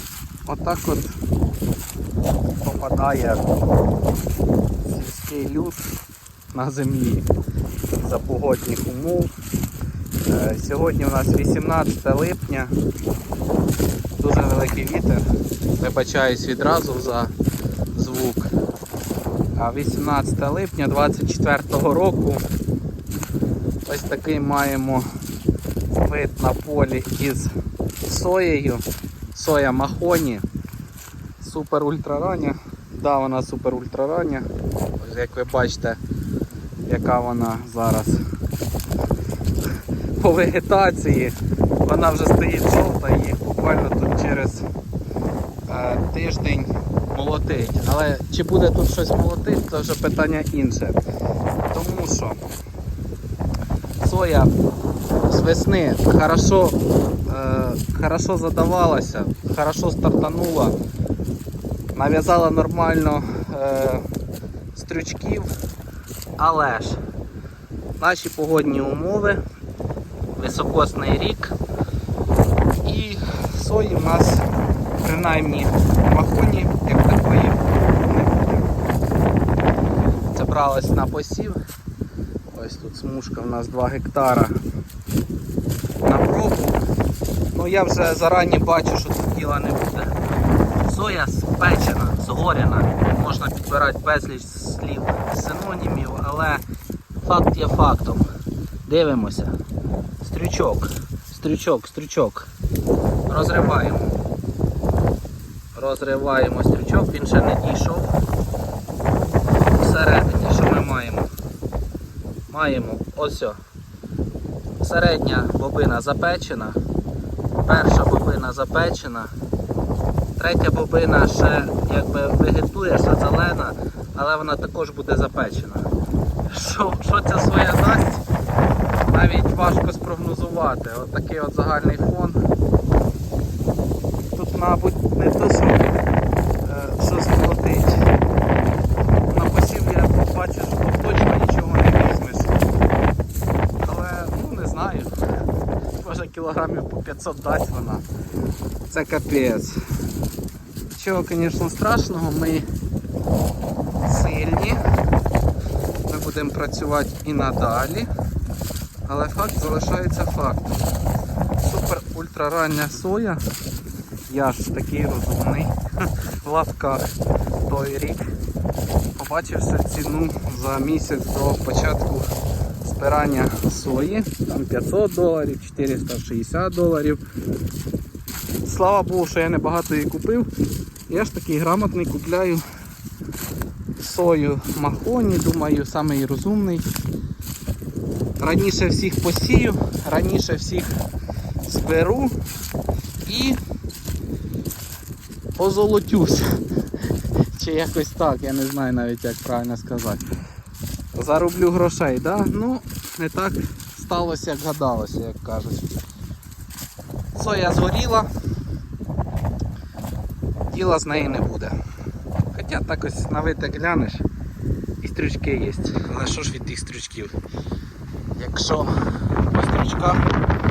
Отак от попадає сільський люд на землі за погодних умов. Е, Сьогодні у нас 18 липня, дуже великий вітер. Вибачаюсь відразу за звук. А 18 липня 24 року ось такий маємо вид на полі із соєю. Соя махоні. Супер ультрарання. Да, вона супер ультрарання. Як ви бачите, яка вона зараз по вегетації. Вона вже стоїть жовта і буквально тут через е, тиждень молотить. Але чи буде тут щось молотить, це вже питання інше. Тому що соя з весни хорошо, е, хорошо задавалася, хорошо стартанула, нав'язала нормально е, стрючків, але ж наші погодні умови, високосний рік і сої в нас принаймні в махоні як такої не буде. Це на посів. Ось тут смужка у нас 2 гектара. Ну я вже зарані бачу, що тут діла не буде. Соя спечена, згоряна. Можна підбирати безліч слів синонімів, але факт є фактом. Дивимося. Стрючок, стрючок, стрючок. Розриваємо. Розриваємо стрючок, він ще не дійшов. Всередині, що ми маємо? Маємо ось. Середня бобина запечена, перша бобина запечена, третя бобина ще якби вегетує, ще зелена, але вона також буде запечена. Що, що ця соя дасть, навіть важко спрогнозувати. От такий от загальний фон. Тут, мабуть, не то, що е, щось. На посів я бачу, що тут точно нічого не візьмеш. Але ну не знаю. Кілограмів по 500 дасть вона. Це капець. Чого, звісно, страшного, ми сильні. Ми будемо працювати і надалі. Але факт залишається фактом. Супер ультрарання соя. Я ж такий розумний в лапках той рік. Побачився ціну за місяць до початку збирання сої. Там 500 доларів, 460 доларів. Слава Богу, що я небагато її купив. Я ж такий грамотний купляю сою махоні, думаю, самий розумний. Раніше всіх посію, раніше всіх зберу і озолотюся. Чи якось так, я не знаю навіть як правильно сказати. Зароблю грошей, да? Ну, не так сталося, як гадалося, як кажуть. Соя згоріла, діла з неї не буде. Хоча так ось на витик глянеш і стрючки є. Але що ж від тих стрючків? Якщо по стрючках